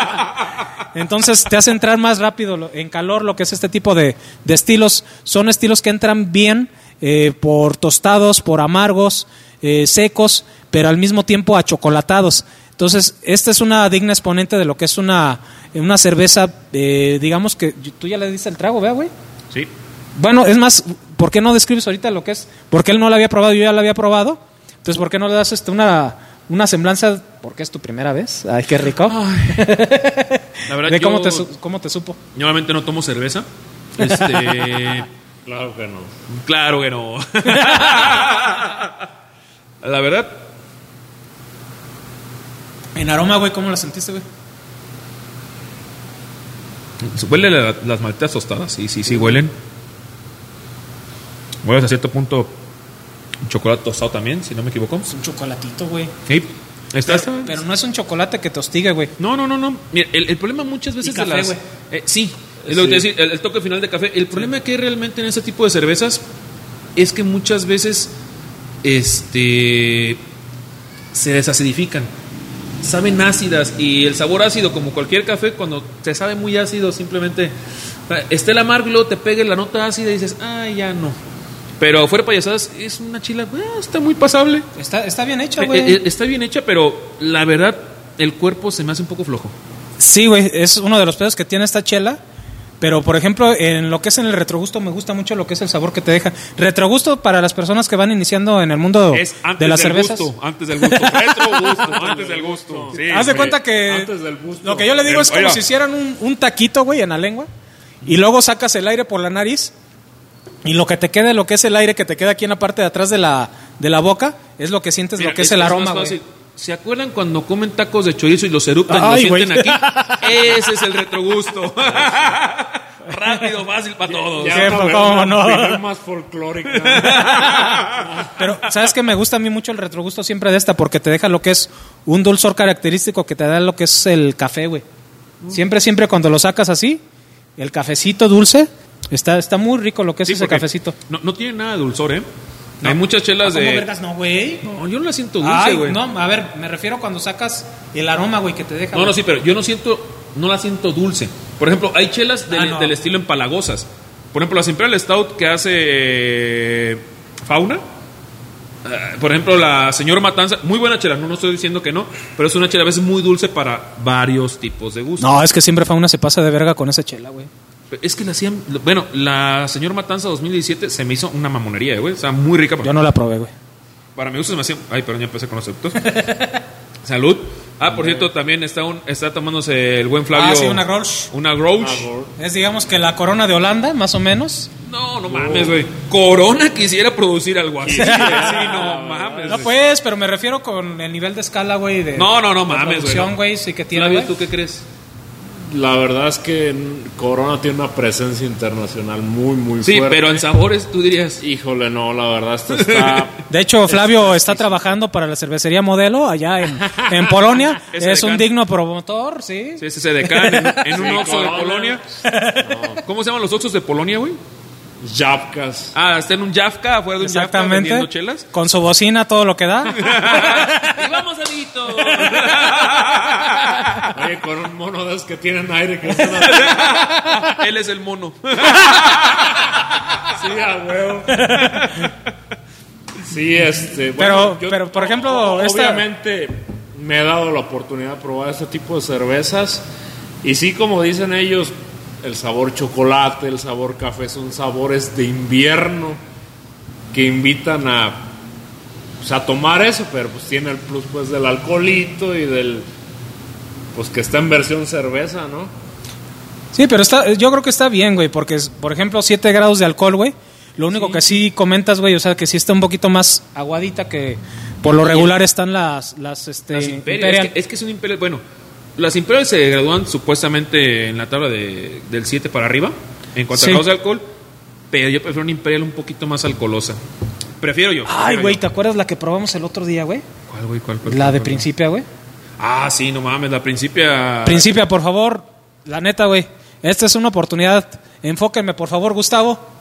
Entonces te hace entrar más rápido lo- en calor lo que es este tipo de, de estilos. Son estilos que entran bien eh, por tostados, por amargos, eh, secos, pero al mismo tiempo achocolatados. Entonces, esta es una digna exponente de lo que es una, una cerveza, eh, digamos que tú ya le diste el trago, vea, güey. Sí. Bueno, es más, ¿por qué no describes ahorita lo que es? Porque él no la había probado, yo ya la había probado. Entonces, ¿por qué no le das este, una, una semblanza? Porque es tu primera vez. Ay, qué rico. La verdad, de yo cómo, te, su- cómo te supo. normalmente no tomo cerveza. Este, Claro que no. claro que no. la verdad, En aroma, güey, ¿cómo la sentiste, güey? huele la- las malteas tostadas. Sí, sí, sí, huelen. Huelen a cierto punto un chocolate tostado también, si no me equivoco. Es un chocolatito, güey. Sí. Está, está. Pero no es un chocolate que te hostiga, güey. No, no, no, no. Mira, el, el problema muchas veces Y café, de las. güey. Eh, sí, es lo que te decía, el, el toque final de café. El problema que hay realmente en este tipo de cervezas es que muchas veces este se desacidifican. Saben ácidas y el sabor ácido, como cualquier café, cuando te sabe muy ácido, simplemente o sea, esté el amargo y luego te pegue la nota ácida y dices, ay, "Ah, ya no. Pero fuera de payasadas, es una chila, güey, ah, está muy pasable. Está, está bien hecha, Eh, güey. eh, está bien hecha, pero la verdad, el cuerpo se me hace un poco flojo. Sí, güey, es uno de los pedos que tiene esta chela. Pero, por ejemplo, en lo que es en el retrogusto, me gusta mucho lo que es el sabor que te deja. Retrogusto para las personas que van iniciando en el mundo Es antes de las del cervezas. gusto, antes del gusto. Retro gusto, antes del gusto. Sí, Haz de güey. cuenta que. Antes del gusto. Lo que yo le digo El- es como Eh, oiga. si hicieran un, un taquito, güey, en la lengua. Y luego sacas el aire por la nariz. Y lo que te quede, lo que es el aire que te queda aquí en la parte de atrás de la, de la boca, es lo que sientes, Mira, lo que es esto el más aroma, güey. fácil. ¿Se acuerdan cuando comen tacos de chorizo y los eructan y Ay, lo güey. sienten aquí? Ese es el retrogusto. Rápido, fácil para todos. Ya, una pues, versión- ¿cómo no? versión más folclórica. Pero, ¿sabes que Me gusta a mí mucho el retrogusto siempre de esta, porque te deja lo que es un dulzor característico que te da lo que es el café, güey. Siempre, siempre cuando lo sacas así, el cafecito dulce, está, está muy rico lo que es Sí, ese porque cafecito. No, no tiene nada de dulzor, ¿eh? Hay muchas chelas de... no, güey? No, yo no la siento dulce, Ay, güey. No, no, a ver, me refiero cuando sacas el aroma, güey, que te deja. no, güey. sí, pero yo no siento... No la siento dulce. Por ejemplo, hay chelas del, Ah, no. del estilo empalagosas. Por ejemplo, la Imperial Stout que hace eh, Fauna. Eh, Por ejemplo, la señor Matanza, muy buena chela, no, no estoy diciendo que no, pero es una chela a veces muy dulce para varios tipos de gusto. No, es que siempre Fauna se pasa de verga con esa chela, güey. Es que la hacían. Bueno, la señor Matanza 2017 se me hizo una mamonería, eh, güey. O sea, muy rica. Para, Yo no la probé, güey. para mi gusto se me hacía. Ay, perdón, ya empecé con los eructos. Salud. Ah, por cierto, también está un, está tomándose el buen Flavio. Ah, sí, una Grolsch. Una Grolsch. Es, digamos, que la corona de Holanda, más o menos. No, no mames, güey. Corona quisiera producir algo así. güey. Sí, no mames. No, pues, pero me refiero con el nivel de escala, güey. De, No, no, no de mames, güey, producción, no. güey, sí que tiene. Ah, Flavio, güey. ¿tú qué crees? La verdad es que Corona tiene una presencia internacional muy, muy Sí, fuerte. pero en sabores tú dirías. Híjole, no, la verdad, esto está. De hecho, Flavio está trabajando para la cervecería Modelo allá en, en Polonia. Es es decano. un digno promotor, sí. Sí, sí, se decan en, en un Sí, Oxxo de Corona. Polonia. ¿Cómo se llaman los Oxxos de Polonia, güey? Yapkas. Ah, está en un Jafka, afuera de un Jafka vendiendo Exactamente. chelas. Con su bocina, todo lo que da. y vamos, Adito. Oye, con un mono de esos que tienen aire que están así, Él es el mono. a huevo. Sí, este. Pero- pero, por ejemplo, o- esta- Obviamente, me he dado la oportunidad de probar este tipo de cervezas. Y sí, como dicen ellos, el sabor chocolate, el sabor café son sabores de invierno que invitan a. pues, a tomar eso, pero pues tiene el plus pues del alcoholito y del. Pues que está en versión cerveza, ¿no? Sí, pero está, yo creo que está bien, güey, porque, es- por ejemplo, 7 grados de alcohol, güey. Lo único que sí comentas, güey, o sea, que sí está un poquito más aguadita que por lo regular están las, las, este, Las Imperial, Imperial. Es, que, es que es un Imperial. Bueno, las Imperial se gradúan supuestamente en la tabla de, del 7 para arriba, en cuanto Sí. a grados de alcohol. Pero yo prefiero una Imperial un poquito más alcoholosa. Prefiero yo. Ay, prefiero güey, yo. ¿te acuerdas la que probamos el otro día, güey? ¿Cuál, güey? ¿Cuál, La cuál, cuál, de cuál? Principia, güey. Ah, sí, no mames, la Principia. Principia, por favor, la neta, güey. Esta es una oportunidad. Enfóquenme, por favor, Gustavo.